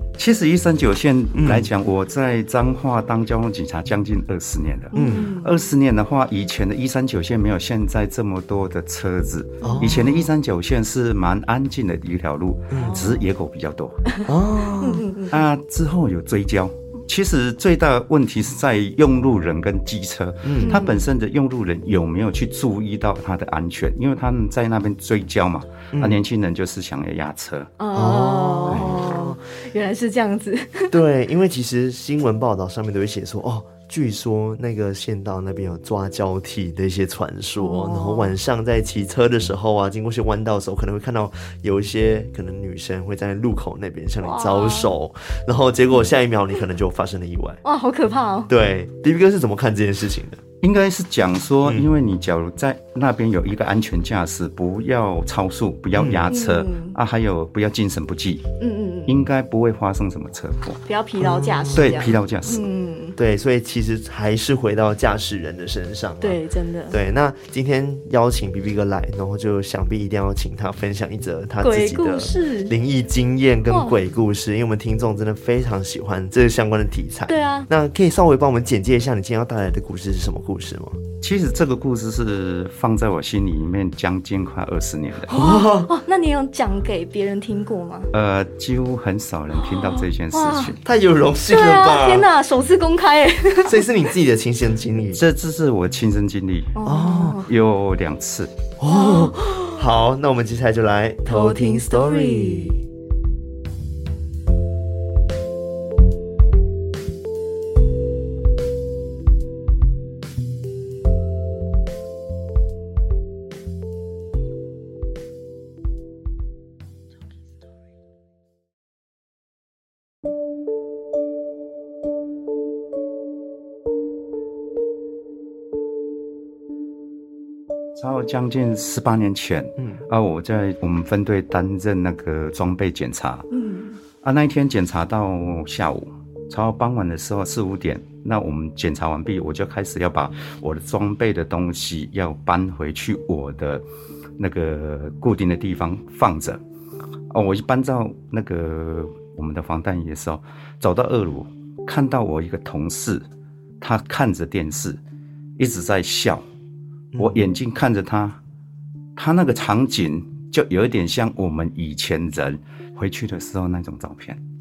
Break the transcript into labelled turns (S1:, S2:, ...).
S1: 其实一三九线来讲，我在彰化当交通警察将近二十年了。嗯，二十年的话，以前的一三九线没有现在这么多的车子，以前的一三九线是蛮安静的一条路，只是野狗比较多。
S2: 哦，
S1: 啊，之后有追焦。其实最大的问题是在于用路人跟机车，嗯，他本身的用路人有没有去注意到他的安全？因为他们在那边追焦嘛，啊，年轻人就是想要压车，
S3: 哦，原来是这样子。
S2: 对，因为其实新闻报道上面都会写说，哦，据说那个县道那边有抓交替的一些传说，
S3: 哦
S2: 然后晚上在骑车的时候啊，经过一些弯道的时候，可能会看到有一些可能女生会在路口那边向你招手，然后结果下一秒你可能就发生了意外。
S3: 哇，好可怕哦！
S2: 对，B B 哥是怎么看这件事情的？
S1: 应该是讲说，因为你假如在那边有一个安全驾驶，不要超速，不要压车、
S3: 嗯
S1: 啊，还有不要精神不济，
S3: 嗯嗯
S1: 应该不会发生什么车祸。
S3: 嗯，不要疲劳驾驶。
S1: 对
S3: 这，样
S1: 疲。劳驾驶。
S3: 嗯，
S2: 对，所以其实还是回到驾驶人的身上、啊。
S3: 对，真的。
S2: 对，那今天邀请 B B 哥来，然后就想必一定要请他分享一则他自
S3: 鬼
S2: 己
S3: 故
S2: 的
S3: 事。
S2: 灵异经验跟
S3: 哦
S2: 鬼故事，因为我们听众真的非常喜欢这个相关的题材。
S3: 对啊，
S2: 那可以稍微帮我们简介一下你今天要带来的故事是什么故事吗？
S1: 其实这个故事是放在我心里面将近快二十年的。
S3: 哦，那你有讲给别人听过吗？
S1: 呃，几乎很少人听到这件事情。
S2: 太有荣幸
S3: 对
S2: 了
S3: 啊，天
S2: 吧！
S3: 哪，嗯首次公开哎！
S2: 所以是你自己的亲 身经历
S1: 这这是我亲身经历，
S3: 哦，
S1: 有两次。
S2: 哦，好，那我们接下来就来
S4: 偷听 story。
S1: 到将近十八年前，嗯，啊，我在我们分队担任那个装备检查，嗯，啊，那一天检查到下午，超傍晚的时候四五点，那我们检查完毕，我就开始要把我的装备的东西要搬回去我的那个固定的地方放着，哦，我一搬到那个我们的防弹衣的时候，走到二楼，看到我一个同事，他看着电视，一直在笑。我眼睛看着他，他那个场景就有一点像我们以前人回去的时候那种照片。